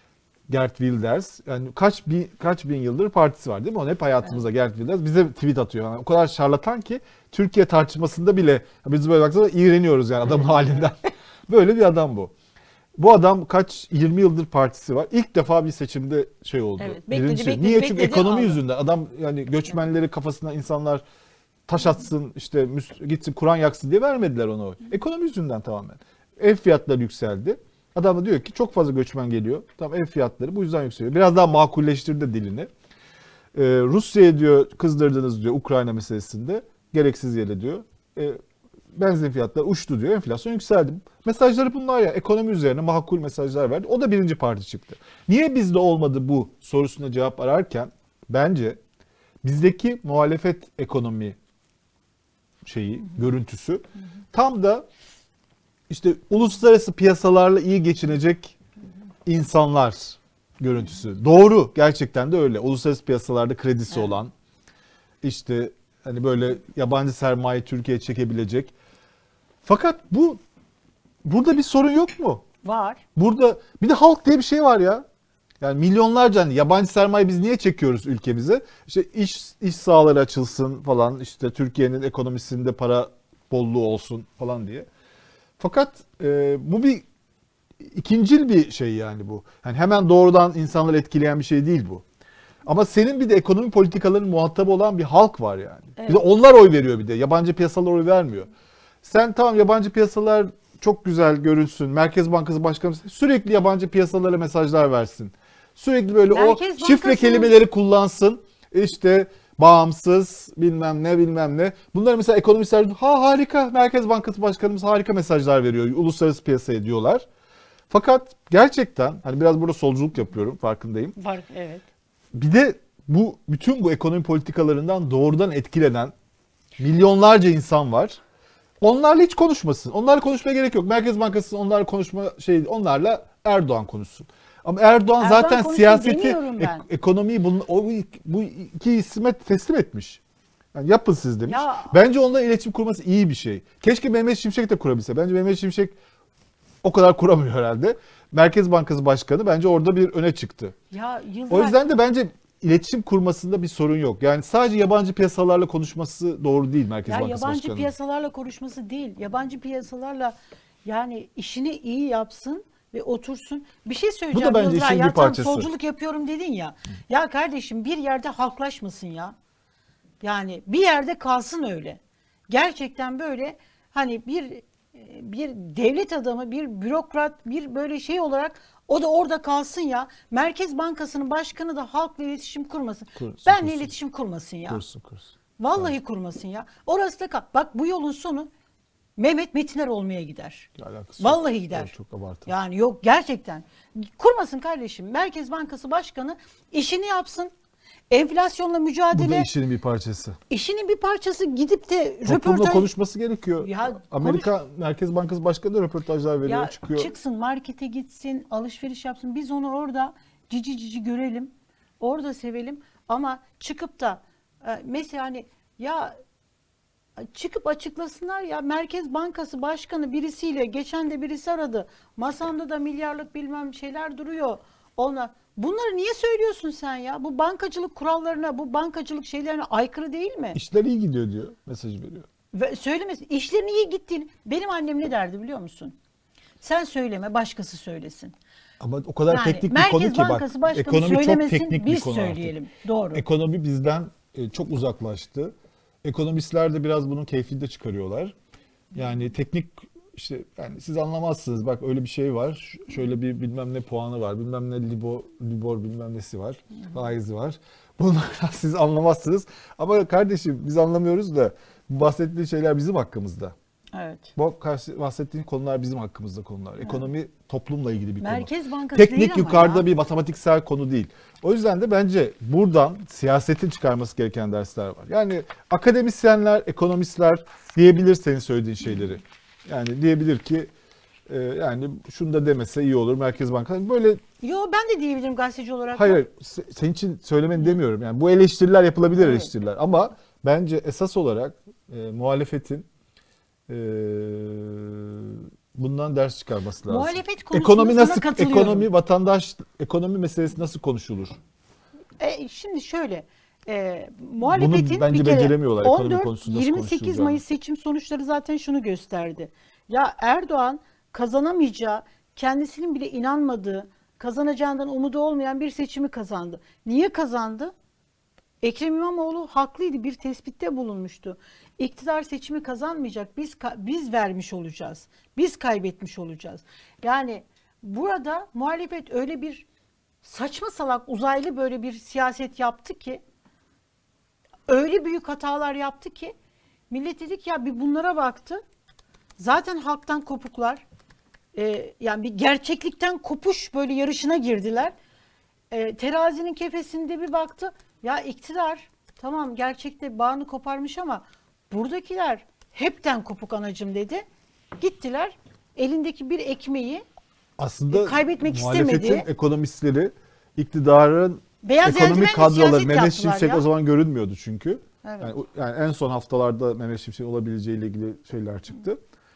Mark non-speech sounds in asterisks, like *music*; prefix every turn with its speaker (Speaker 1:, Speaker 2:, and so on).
Speaker 1: Gert Wilders yani kaç bin kaç bin yıldır partisi var değil mi? Onun hep hayatımızda Gert Wilders bize tweet atıyor. Yani o kadar şarlatan ki Türkiye tartışmasında bile biz böyle baksana iğreniyoruz yani adamın *laughs* halinden. böyle bir adam bu. Bu adam kaç 20 yıldır partisi var. İlk defa bir seçimde şey oldu.
Speaker 2: Evet, bekledi,
Speaker 1: birinci.
Speaker 2: bekledi,
Speaker 1: Niye? Çünkü
Speaker 2: bekledi,
Speaker 1: ekonomi
Speaker 2: aldı.
Speaker 1: yüzünden. Adam yani göçmenleri kafasına insanlar taş atsın işte gitsin Kur'an yaksın diye vermediler ona oy. Ekonomi yüzünden tamamen. Ev fiyatları yükseldi. Adam da diyor ki çok fazla göçmen geliyor. Tamam ev fiyatları bu yüzden yükseliyor. Biraz daha makulleştirdi dilini. Ee, Rusya'ya diyor kızdırdınız diyor Ukrayna meselesinde. Gereksiz yere diyor. Ee, benzin fiyatları uçtu diyor. Enflasyon yükseldi. Mesajları bunlar ya. Ekonomi üzerine makul mesajlar verdi. O da birinci parti çıktı. Niye bizde olmadı bu sorusuna cevap ararken bence bizdeki muhalefet ekonomi şeyi, görüntüsü tam da işte uluslararası piyasalarla iyi geçinecek insanlar görüntüsü. Doğru gerçekten de öyle. Uluslararası piyasalarda kredisi
Speaker 2: Evet.
Speaker 1: olan işte hani böyle yabancı sermaye Türkiye'ye çekebilecek. Fakat bu burada bir sorun yok mu?
Speaker 2: Var.
Speaker 1: Burada bir de halk diye bir şey var ya. Yani milyonlarca hani yabancı sermaye biz niye çekiyoruz ülkemize? İşte iş iş sahaları açılsın falan işte Türkiye'nin ekonomisinde para bolluğu olsun falan diye. Fakat e, bu bir ikincil bir şey yani bu. Yani hemen doğrudan insanları etkileyen bir şey değil bu. Ama senin bir de ekonomi politikalarının muhatabı olan bir halk var yani. Bir de
Speaker 2: Evet.
Speaker 1: onlar oy veriyor bir de. Yabancı piyasalar oy vermiyor. Sen tamam yabancı piyasalar çok güzel görünsün. Merkez Bankası Başkanı sürekli yabancı piyasalara mesajlar versin. Sürekli böyle
Speaker 2: Merkez
Speaker 1: o şifre
Speaker 2: Bankası'nın-
Speaker 1: kelimeleri kullansın. İşte bağımsız bilmem ne bilmem ne. Bunlar mesela ekonomistler ha harika Merkez Bankası Başkanımız harika mesajlar veriyor. Uluslararası piyasaya diyorlar. Fakat gerçekten hani biraz burada solculuk yapıyorum farkındayım.
Speaker 2: Var evet.
Speaker 1: Bir de bu bütün bu ekonomi politikalarından doğrudan etkilenen milyonlarca insan var. Onlarla hiç konuşmasın. Onlarla konuşmaya gerek yok. Merkez Bankası onlarla konuşma şey onlarla Erdoğan konuşsun. Ama Erdoğan,
Speaker 2: Erdoğan
Speaker 1: zaten siyaseti, ek- ekonomiyi bunun, o, bu iki isme teslim etmiş. Yani yapın siz demiş.
Speaker 2: Ya-
Speaker 1: Bence onunla iletişim kurması iyi bir şey. Keşke Mehmet Şimşek de kurabilse. Bence Mehmet Şimşek o kadar kuramıyor herhalde. Merkez Bankası Başkanı bence orada bir öne çıktı.
Speaker 2: Ya yıllar
Speaker 1: O yüzden de bence iletişim kurmasında bir sorun yok. Yani sadece yabancı piyasalarla konuşması doğru değil Merkez
Speaker 2: ya
Speaker 1: Bankası
Speaker 2: yabancı
Speaker 1: Başkanı'nın.
Speaker 2: piyasalarla konuşması değil. Yabancı piyasalarla yani işini iyi yapsın ve otursun. Bir şey söyleyeceğim.
Speaker 1: bence
Speaker 2: Yıldıray,
Speaker 1: işin bir
Speaker 2: ya tam
Speaker 1: parçası.
Speaker 2: solculuk yapıyorum dedin ya. Ya kardeşim bir yerde halklaşmasın ya. Yani bir yerde kalsın öyle. Gerçekten böyle hani bir bir devlet adamı, bir bürokrat, bir böyle şey olarak o da orada kalsın ya. Merkez Bankası'nın başkanı da halkla iletişim kurmasın.
Speaker 1: Kursun,
Speaker 2: Benle
Speaker 1: kursun.
Speaker 2: iletişim kurmasın ya.
Speaker 1: Kursun kursun.
Speaker 2: Vallahi kurmasın ya. Orası da kal. Bak bu yolun sonu Mehmet Metiner olmaya gider.
Speaker 1: Alakası yok.
Speaker 2: Vallahi gider.
Speaker 1: Evet, Çok abartılı.
Speaker 2: Yani yok gerçekten. Kurmasın kardeşim. Merkez Bankası Başkanı işini yapsın. Enflasyonla
Speaker 1: Bu da
Speaker 2: mücadele
Speaker 1: işinin bir parçası.
Speaker 2: işinin bir parçası gidip de
Speaker 1: Toplumla
Speaker 2: röportaj
Speaker 1: konuşması gerekiyor.
Speaker 2: Ya
Speaker 1: Amerika Merkez Bankası Başkanı da röportajlar veriyor,
Speaker 2: ya
Speaker 1: çıkıyor.
Speaker 2: çıksın markete gitsin, alışveriş yapsın. Biz onu orada cici cici görelim. Orada sevelim ama çıkıp da e, mesela hani ya çıkıp açıklasınlar ya Merkez Bankası Başkanı birisiyle geçen de birisi aradı. Masamda da milyarlık bilmem şeyler duruyor. Ona bunları niye söylüyorsun sen ya? Bu bankacılık kurallarına, bu bankacılık şeylerine aykırı değil mi?
Speaker 1: İşler iyi gidiyor diyor. Mesajı veriyor.
Speaker 2: Ve söylemesin. İşlerin iyi gittiğini. Benim annem ne derdi biliyor musun? Sen söyleme, başkası söylesin.
Speaker 1: Ama o kadar
Speaker 2: Yani
Speaker 1: teknik bir konu ki
Speaker 2: Bankası
Speaker 1: bak. Ekonomi çok teknik bir
Speaker 2: biz
Speaker 1: konu
Speaker 2: söyleyelim.
Speaker 1: artık.
Speaker 2: Doğru.
Speaker 1: Ekonomi bizden e, çok uzaklaştı. Ekonomistler de biraz bunun keyfini de çıkarıyorlar. Yani teknik işte yani siz anlamazsınız bak öyle bir şey var. Şöyle bir bilmem ne puanı var. Bilmem ne libor, libor bilmem nesi var. Faizi var. *laughs* Bunlar siz anlamazsınız. Ama kardeşim biz anlamıyoruz da bu bahsettiğin şeyler bizim hakkımızda.
Speaker 2: Evet.
Speaker 1: Bu bahsettiğin konular bizim hakkımızda konular. Ekonomi toplumla ilgili bir konu.
Speaker 2: Merkez Bankası değil
Speaker 1: Teknik
Speaker 2: ama
Speaker 1: yukarıda
Speaker 2: ya.
Speaker 1: bir matematiksel konu değil. O yüzden de bence buradan siyasetin çıkarması gereken dersler var. Yani akademisyenler, ekonomistler diyebilir senin söylediğin şeyleri. Yani diyebilir ki e, yani şunu da demese iyi olur Merkez Bankası. Böyle
Speaker 2: Yo ben de diyebilirim gazeteci olarak.
Speaker 1: hayır hayır, se- senin için söylemeni demiyorum. Yani bu eleştiriler yapılabilir
Speaker 2: Evet.
Speaker 1: eleştiriler ama bence esas olarak e, muhalefetin e, bundan ders çıkarması lazım.
Speaker 2: Muhalefet konusunda
Speaker 1: ekonomi
Speaker 2: sana
Speaker 1: nasıl
Speaker 2: katılıyorum.
Speaker 1: ekonomi vatandaş ekonomi meselesi nasıl konuşulur?
Speaker 2: E, şimdi şöyle. E, muhalefetin
Speaker 1: Bunu bence
Speaker 2: bir kere
Speaker 1: beceremiyorlar, ekonomi
Speaker 2: 14
Speaker 1: konusunda nasıl
Speaker 2: 28
Speaker 1: konuşulacağını.
Speaker 2: Mayıs seçim sonuçları zaten şunu gösterdi. Ya Erdoğan kazanamayacağı, kendisinin bile inanmadığı, kazanacağından umudu olmayan bir seçimi kazandı. Niye kazandı? Ekrem İmamoğlu haklıydı bir tespitte bulunmuştu. İktidar seçimi kazanmayacak biz biz vermiş olacağız. Biz kaybetmiş olacağız. Yani burada muhalefet öyle bir saçma salak uzaylı böyle bir siyaset yaptı ki öyle büyük hatalar yaptı ki millet dedik ya bir bunlara baktı. Zaten halktan kopuklar. Ee, yani bir gerçeklikten kopuş böyle yarışına girdiler. Ee, terazinin kefesinde bir baktı. Ya iktidar Tamam gerçekte bağını koparmış ama buradakiler hepten kopuk anacım dedi. Gittiler elindeki bir ekmeği
Speaker 1: Aslında
Speaker 2: E, kaybetmek istemedi.
Speaker 1: ekonomistleri iktidarın
Speaker 2: Beyaz
Speaker 1: ekonomik kadroları Mehmet Şimşek
Speaker 2: ya.
Speaker 1: o zaman görünmüyordu çünkü.
Speaker 2: Evet.
Speaker 1: Yani, yani en son haftalarda Mehmet Şimşek olabileceğiyle ilgili şeyler çıktı.